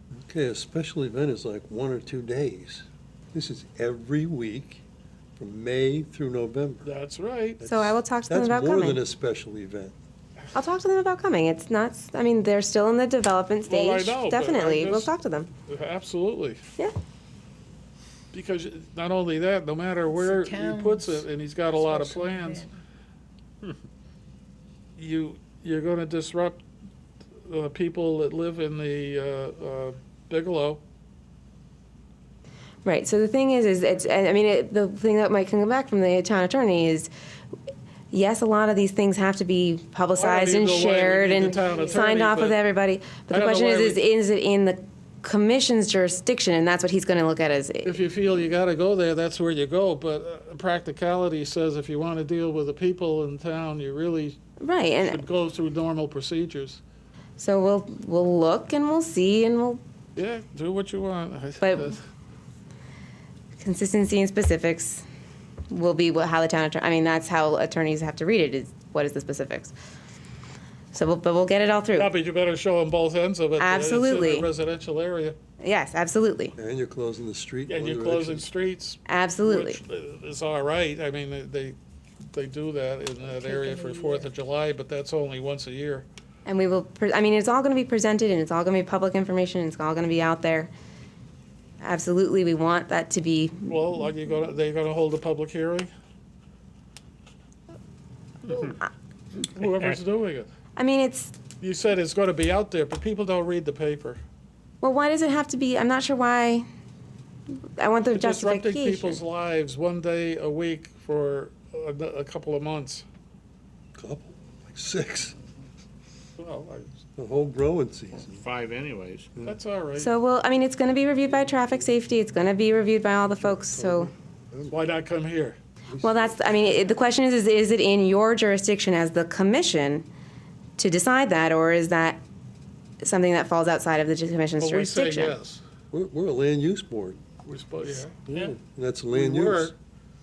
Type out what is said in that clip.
Okay, a special event is like one or two days. This is every week from May through November. That's right. So I will talk to them That's about more coming. than a special event. I'll talk to them about coming. It's not, I mean, they're still in the development Well, I stage. know, but I Definitely. We'll just- talk to them. Absolutely. Yeah. Because not only that, no matter where he puts it, and he's got a lot of plans, you, you're gonna disrupt the people that live in the, uh, uh, Bigelow. Right. So the thing is, is it's, I I mean, it, the thing that might come back from the town attorney is, yes, a lot of these things have to be publicized and either way, we shared need the and town signed attorney, off with but everybody. But I don't the know question is, why is, is it in the commission's jurisdiction? And that's what he's going to look at as, If you feel you gotta go there, that's where you go, but uh, practicality says if you wanna deal with the people in town, you really right. And should go through normal procedures. so we'll, we'll look and we'll see and we'll Yeah, do what you want. But- consistency and specifics will be what, how the town attorney, I mean, that's how attorneys have to read it, is what is the specifics. So, we'll- but we'll get it all through. Yeah, but you better show them both ends of it. that it's in a Absolutely. Residential area, Yes, absolutely, And you're closing the street. in and one you're closing direction. streets, absolutely. Which uh, is all right, I mean, they- they, they do that in that area for Fourth of July, but that's only once a year. And we will, pre- I mean, it's all going to be presented and it's all going to be public information, and it's all going to be out there. Absolutely, we want that to be, Well, are you gonna, they're gonna hold a public hearing? Whoever's doing it. I mean, it's, You said it's gonna be out there, but people don't read the paper. well, why does it have to be, I'm not sure why, I want the Disrupting people's justification. lives one day a week for a, a couple of months. Couple, like six, Well, I- the whole growing season. five anyways. that's all right. So, well, I mean, it's going to be reviewed by traffic safety, it's going to be reviewed by all the folks, so. Why not come here? Well, that's, I mean, it- the question is, is, is it in your jurisdiction as the commission to decide that, or is that something that falls outside of the commission's Well, we say jurisdiction? yes. We're, we're a land use board. We're supposed, yeah. And that's We land were, use.